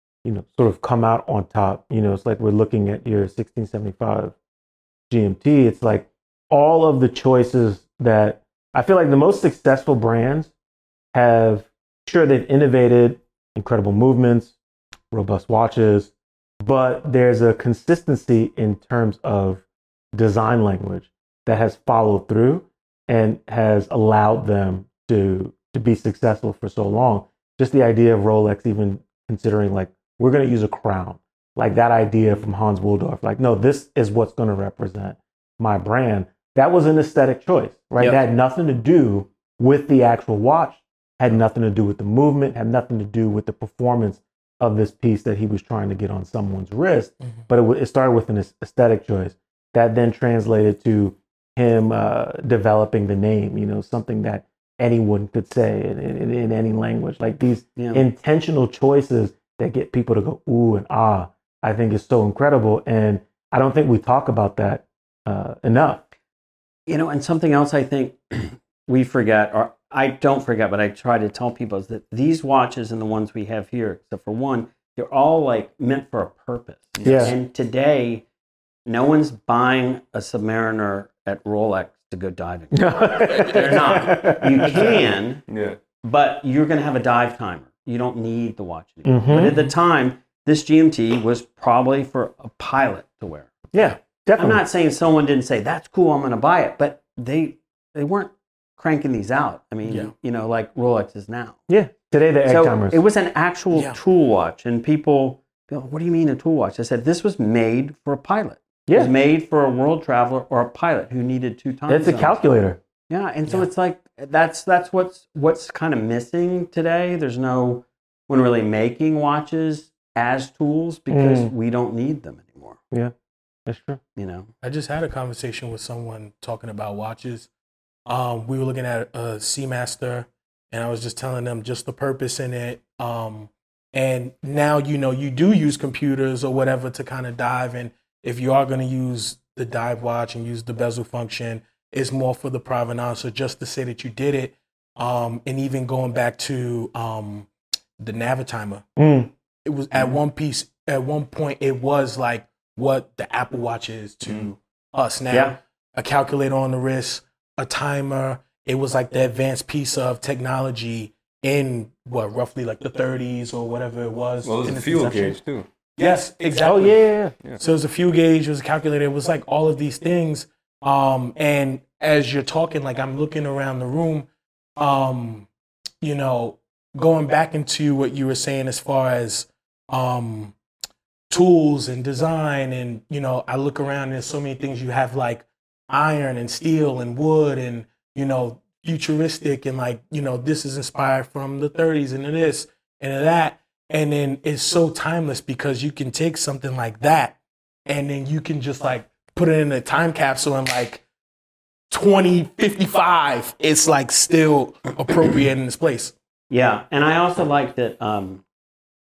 you know, sort of come out on top, you know, it's like we're looking at your 1675 GMT. It's like all of the choices that I feel like the most successful brands have, sure, they've innovated incredible movements, robust watches, but there's a consistency in terms of design language that has followed through and has allowed them to to be successful for so long. Just the idea of Rolex even considering like we're going to use a crown, like that idea from Hans Wilsdorf, like no, this is what's going to represent my brand. That was an aesthetic choice, right? Yep. That had nothing to do with the actual watch, had nothing to do with the movement, had nothing to do with the performance of this piece that he was trying to get on someone's wrist. Mhm. But it, it started with an aesthetic choice that then translated to him uh, developing the name, you know, something that anyone could say in, in, in any language. Like these yeah. intentional choices that get people to go ooh and ah, I think is so incredible. And I don't think we talk about that uh, enough. You know, and something else I think we forget, or I don't forget, but I try to tell people is that these watches and the ones we have here, except for one, they're all like meant for a purpose. Yeah. And today, no one's buying a Submariner at Rolex to go diving. They're not. You can, Yeah. but you're going to have a dive timer. You don't need the watch anymore. Mhm. But at the time, this GMT was probably for a pilot to wear. Yeah, definitely. I'm not saying someone didn't say that's cool, I'm going to buy it, but they they weren't cranking these out. I mean, Yeah. you know, like Rolex is now. yeah, today the egg So timers. it was an actual Yeah. tool watch, and people go, "What do you mean a tool watch?" I said, "This was made for a pilot. It was made for a world traveler or a pilot who needed two times. it's a calculator. Yeah, and so Yeah. it's like that's that's what's what's kind of missing today. There's no one really making watches as tools because Mm. we don't need them anymore. Yeah. That's true. You know. I just had a conversation with someone talking about watches. Um, we were looking at a Seamaster, and I was just telling them just the purpose in it. Um, and now you know you do use computers or whatever to kind of dive. And if you are going to use the dive watch and use the bezel function, is more for the provenance. So just to say that you did it, um, and even going back to um, the Navitimer, Mm. it was at one piece at one point it was like what the Apple Watch is to us now. Yeah. A calculator on the wrist, a timer. It was like the advanced piece of technology in what roughly like the 30s or whatever it was. Well, in there's a fuel inception. gauge too. Yes, Oh exactly. yeah, yeah, yeah. So it was a fuel gauge, it was a calculator, it was like all of these things. Um, and as you're talking, like I'm looking around the room, um, you know, going back into what you were saying as far as um, tools and design, and you know, I look around and there's so many things you have like iron and steel and wood and you know, futuristic and like, you know, this is inspired from the 30s and this and that. And then it's so timeless because you can take something like that and then you can just like put it in a time capsule and like 2055 it's like still appropriate in its place Yeah, and I also like that um,